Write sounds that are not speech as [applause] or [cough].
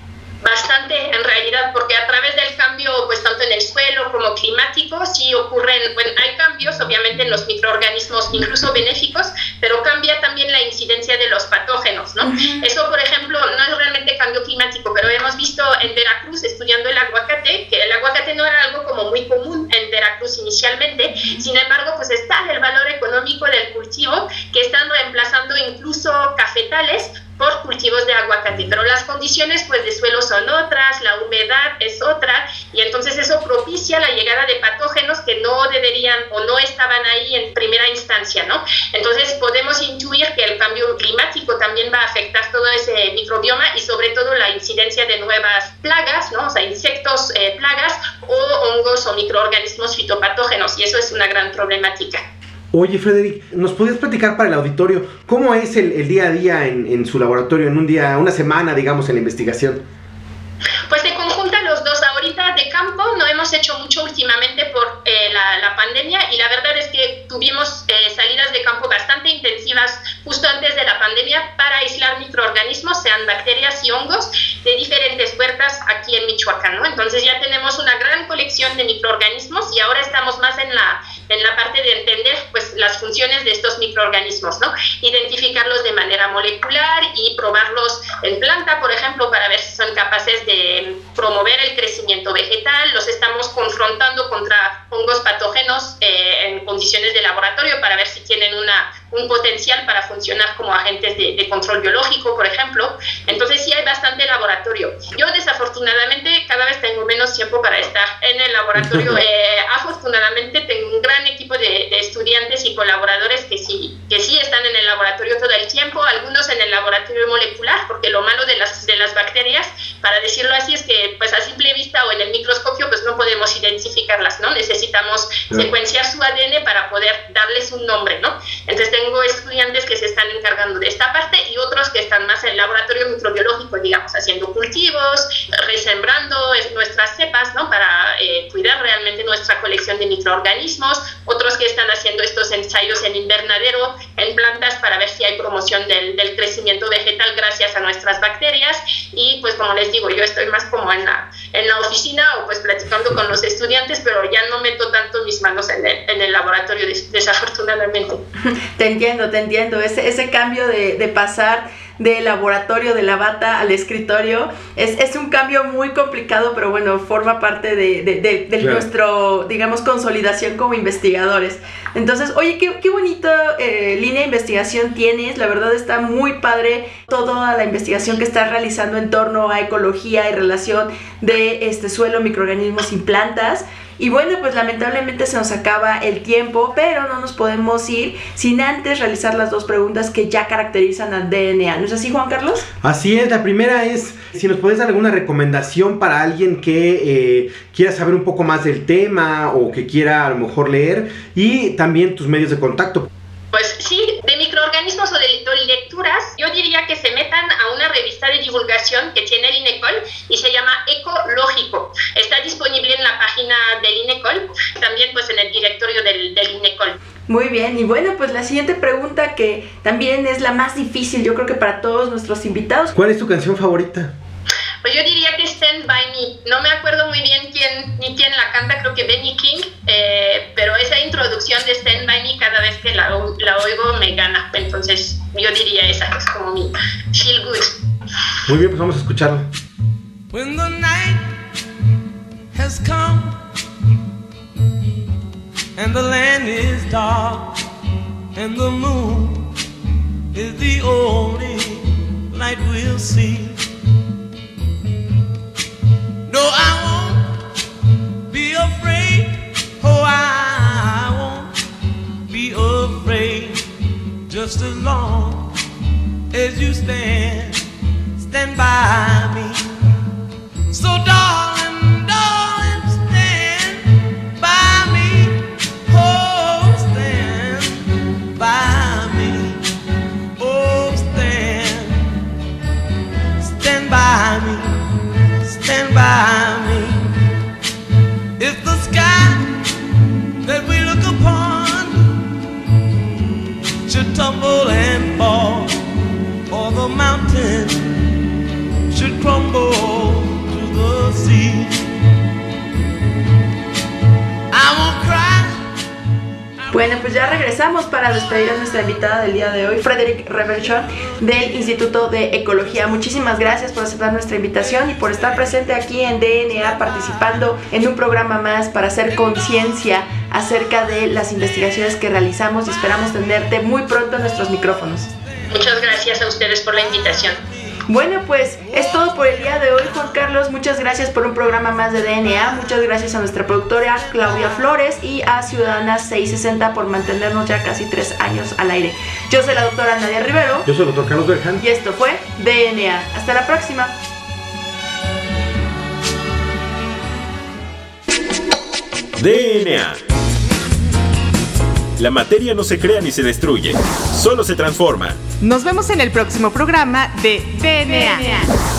Bastante en realidad, porque a través del cambio, pues tanto en el suelo como climático, sí ocurren, bueno, hay cambios obviamente en los microorganismos, incluso benéficos, pero cambia también la incidencia de los patógenos, ¿no? Eso, por ejemplo, no es realmente cambio climático, pero hemos visto en Veracruz, estudiando el aguacate, que el aguacate no era algo como muy común en Veracruz inicialmente, sin embargo, pues está el valor económico del cultivo, que están reemplazando incluso cafetales por cultivos de aguacate, pero las condiciones pues de suelo son otras, la humedad es otra y entonces eso propicia la llegada de patógenos que no deberían o no estaban ahí en primera instancia, ¿no? Entonces podemos intuir que el cambio climático también va a afectar todo ese microbioma y sobre todo la incidencia de nuevas plagas, ¿no? O sea, insectos, eh, plagas o hongos o microorganismos fitopatógenos y eso es una gran problemática. Oye, Frederick, ¿nos podías platicar para el auditorio cómo es el, día a día en, en, su laboratorio, en un día, una semana, digamos, en la investigación? Pues se conjuntan los dos. Ahorita de campo no hemos hecho mucho últimamente por eh, la, la, pandemia y la verdad es que tuvimos eh, salidas de campo bastante intensivas justo antes de la pandemia para aislar microorganismos, sean bacterias y hongos, de diferentes huertas aquí en Michoacán. ¿no? Entonces ya tenemos una gran colección de microorganismos y ahora estamos más en la, en la microorganismos, ¿no? identificarlos de manera molecular y probarlos en planta, por ejemplo, para ver si son capaces de promover el crecimiento vegetal, los estamos confrontando contra hongos patógenos eh, en condiciones de laboratorio para ver si tienen una, un potencial para funcionar como agentes de, control biológico, por ejemplo. Entonces sí hay bastante laboratorio. Yo desafortunadamente cada vez tengo menos tiempo para estar en el laboratorio. [laughs] Eh, afortunadamente tengo un gran equipo de, de, estudiantes y colaboradores que sí están en el laboratorio todo el tiempo, algunos en el laboratorio molecular, porque lo malo de las, de las bacterias, para decirlo así, es que pues a simple vista o en el microscopio pues no podemos identificarlas, ¿no? Necesitamos secuenciar su ADN para poder darles un nombre, ¿no? Entonces tengo estudiantes que se están encargando de esta parte y otros que están más en el laboratorio microbiológico, digamos, haciendo cultivos, resembrando nuestras cepas, ¿no? Para eh, cuidar realmente nuestra colección de microorganismos, otros que están haciendo estos ensayos en invernadero, en plantas, para ver si hay promoción del, del crecimiento vegetal gracias a nuestras bacterias y pues como les digo, yo estoy más como en la, en la oficina o pues platicando con los estudiantes, pero ya no meto tanto mis manos en el, en el laboratorio, desafortunadamente. [laughs] entiendo, te entiendo. Ese, ese cambio de, de pasar del laboratorio de la bata al escritorio. Es, es, un cambio muy complicado, pero bueno, forma parte de, de, de, de claro. nuestro, digamos, consolidación como investigadores. Entonces, oye, qué, qué bonita eh, línea de investigación tienes. La verdad está muy padre toda la investigación que estás realizando en torno a ecología y relación de este suelo, microorganismos y plantas. Y bueno, pues lamentablemente se nos acaba el tiempo, pero no nos podemos ir sin antes realizar las dos preguntas que ya caracterizan al DNA. ¿No es así, Juan Carlos? Así es, la primera es si nos puedes dar alguna recomendación para alguien que eh, quiera saber un poco más del tema o que quiera a lo mejor leer y también tus medios de contacto. Pues sí, de microorganismos o de, de, lecturas, yo diría que se metan a una revista de divulgación que tiene el INECOL y se llama Ecológico. Está disponible en la página del INECOL, también pues en el directorio del, del INECOL. Muy bien, y bueno, pues la siguiente pregunta que también es la más difícil, yo creo que para todos nuestros invitados. ¿Cuál es tu canción favorita? Pues yo diría que Stand By Me. No me acuerdo muy bien quién ni quién la canta, creo que Benny King, eh, pero esa introducción de Stand By Me cada vez que la, la oigo me gana. Entonces yo diría esa, es como mi feel good. Muy bien, pues vamos a escucharla. When the night has come and the land is dark and the moon is the only light we'll see. No, I won't be afraid. Oh, I won't be afraid. Just as long as you stand, stand by me. So, darling, invitada del día de hoy, Frederick Reverchon, del Instituto de Ecología. Muchísimas gracias por aceptar nuestra invitación y por estar presente aquí en DNA, participando en un programa más para hacer conciencia acerca de las investigaciones que realizamos y esperamos tenerte muy pronto en nuestros micrófonos. Muchas gracias a ustedes por la invitación. Bueno, pues es todo por el día de hoy, Juan Carlos. Muchas gracias por un programa más de DNA. Muchas gracias a nuestra productora Claudia Flores y a Ciudadana 660 por mantenernos ya casi tres años al aire. Yo soy la doctora Nadia Rivero Yo soy el doctor Carlos Berjan. y esto fue DNA. Hasta la próxima. DNA. La materia no se crea ni se destruye, solo se transforma. Nos vemos en el próximo programa de DNA.